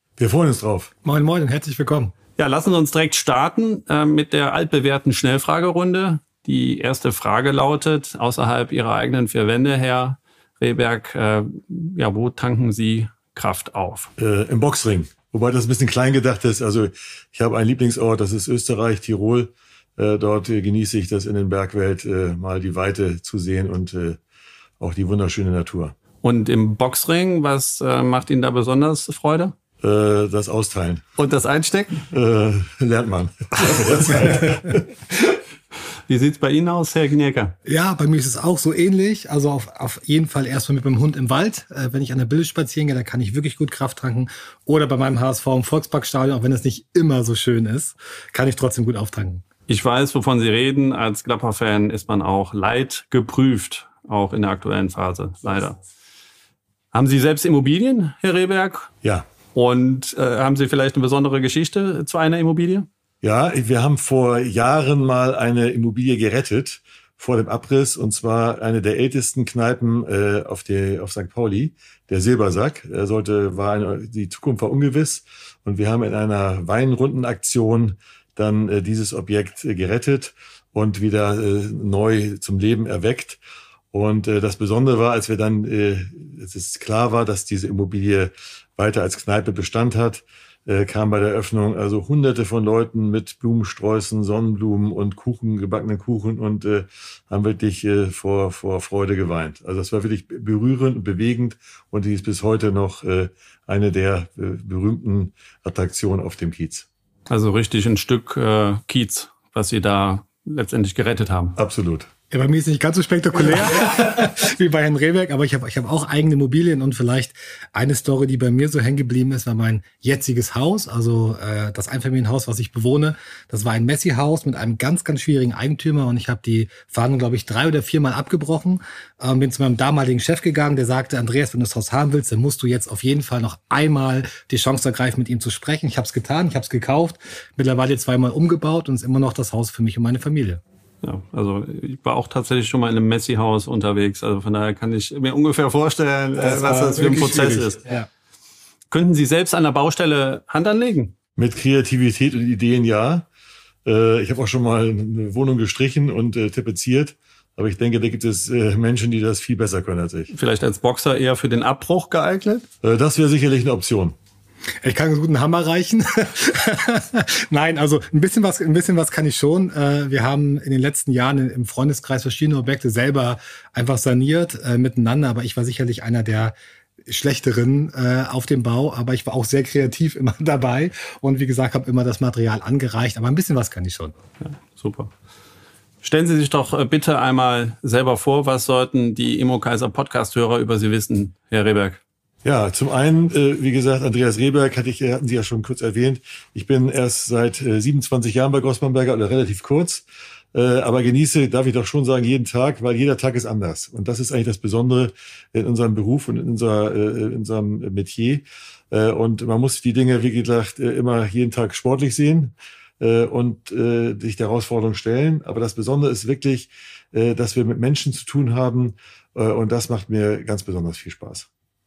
Wir freuen uns drauf. Moin, moin und herzlich willkommen. Ja, lassen Sie uns direkt starten äh, mit der altbewährten Schnellfragerunde. Die erste Frage lautet, außerhalb Ihrer eigenen vier Wände, Herr Rehberg, äh, ja, wo tanken Sie Kraft auf? Äh, Im Boxring. Wobei das ein bisschen klein gedacht ist. Also ich habe einen Lieblingsort, das ist Österreich, Tirol. Äh, dort äh, genieße ich das in den Bergwelt, äh, mal die Weite zu sehen und auch die wunderschöne Natur. Und im Boxring, was macht Ihnen da besonders Freude? Äh, das Austeilen. Und das Einstecken? Äh, lernt man. Wie sieht's bei Ihnen aus, Herr Gniecker? Ja, bei mir ist es auch so ähnlich. Also auf, auf jeden Fall erstmal mit meinem Hund im Wald. Äh, wenn ich an der Bilde spazieren gehe, dann kann ich wirklich gut Kraft tanken. Oder bei meinem HSV im Volksparkstadion, auch wenn es nicht immer so schön ist, kann ich trotzdem gut auftanken. Ich weiß, wovon Sie reden. Als Klapper-Fan ist man auch leid geprüft, auch in der aktuellen Phase, leider. Haben Sie selbst Immobilien, Herr Rehberg? Ja. Und äh, haben Sie vielleicht eine besondere Geschichte zu einer Immobilie? Ja, wir haben vor Jahren mal eine Immobilie gerettet vor dem Abriss und zwar eine der ältesten Kneipen äh, auf, der, auf St. Pauli, der Silbersack. Er sollte, war eine, die Zukunft war ungewiss und wir haben in einer Weinrundenaktion dann äh, dieses Objekt äh, gerettet und wieder äh, neu zum Leben erweckt. Und äh, das Besondere war, als wir dann, äh, als es klar war, dass diese Immobilie weiter als Kneipe Bestand hat, äh, kam bei der Öffnung also hunderte von Leuten mit Blumensträußen, Sonnenblumen und Kuchen, gebackenen Kuchen und äh, haben wirklich äh, vor, vor Freude geweint. Also das war wirklich berührend und bewegend und die ist bis heute noch äh, eine der äh, berühmten Attraktionen auf dem Kiez. Also richtig ein Stück äh, Kiez, was Sie da letztendlich gerettet haben. Absolut. Ja, bei mir ist es nicht ganz so spektakulär wie bei Herrn Rehberg, aber ich habe ich hab auch eigene Immobilien und vielleicht eine Story, die bei mir so hängen geblieben ist, war mein jetziges Haus, also äh, das Einfamilienhaus, was ich bewohne. Das war ein Messi-Haus mit einem ganz, ganz schwierigen Eigentümer und ich habe die Verhandlung, glaube ich, drei oder viermal abgebrochen. Ähm, bin zu meinem damaligen Chef gegangen, der sagte, Andreas, wenn du das Haus haben willst, dann musst du jetzt auf jeden Fall noch einmal die Chance ergreifen, mit ihm zu sprechen. Ich habe es getan, ich habe es gekauft, mittlerweile zweimal umgebaut und ist immer noch das Haus für mich und meine Familie. Ja, also ich war auch tatsächlich schon mal in einem Messi-Haus unterwegs. Also von daher kann ich mir ungefähr vorstellen, das was das für ein Prozess schwierig. ist. Ja. Könnten Sie selbst an der Baustelle Hand anlegen? Mit Kreativität und Ideen ja. Äh, ich habe auch schon mal eine Wohnung gestrichen und äh, tapeziert. Aber ich denke, da gibt es äh, Menschen, die das viel besser können als ich. Vielleicht als Boxer eher für den Abbruch geeignet? Das wäre sicherlich eine Option. Ich kann einen guten Hammer reichen. Nein, also ein bisschen was, ein bisschen was kann ich schon. Äh, wir haben in den letzten Jahren im Freundeskreis verschiedene Objekte selber einfach saniert äh, miteinander, aber ich war sicherlich einer der schlechteren äh, auf dem Bau, aber ich war auch sehr kreativ immer dabei und wie gesagt, habe immer das Material angereicht, aber ein bisschen was kann ich schon. Ja, super. Stellen Sie sich doch bitte einmal selber vor, was sollten die Immo Kaiser Podcast-Hörer über Sie wissen, Herr Rehberg? Ja, zum einen, äh, wie gesagt, Andreas Rehberg hatte ich, hatten Sie ja schon kurz erwähnt. Ich bin erst seit äh, 27 Jahren bei Grossmannberger oder relativ kurz. Äh, aber genieße, darf ich doch schon sagen, jeden Tag, weil jeder Tag ist anders. Und das ist eigentlich das Besondere in unserem Beruf und in, unserer, äh, in unserem Metier. Äh, und man muss die Dinge, wie gesagt, äh, immer jeden Tag sportlich sehen äh, und äh, sich der Herausforderung stellen. Aber das Besondere ist wirklich, äh, dass wir mit Menschen zu tun haben. Äh, und das macht mir ganz besonders viel Spaß.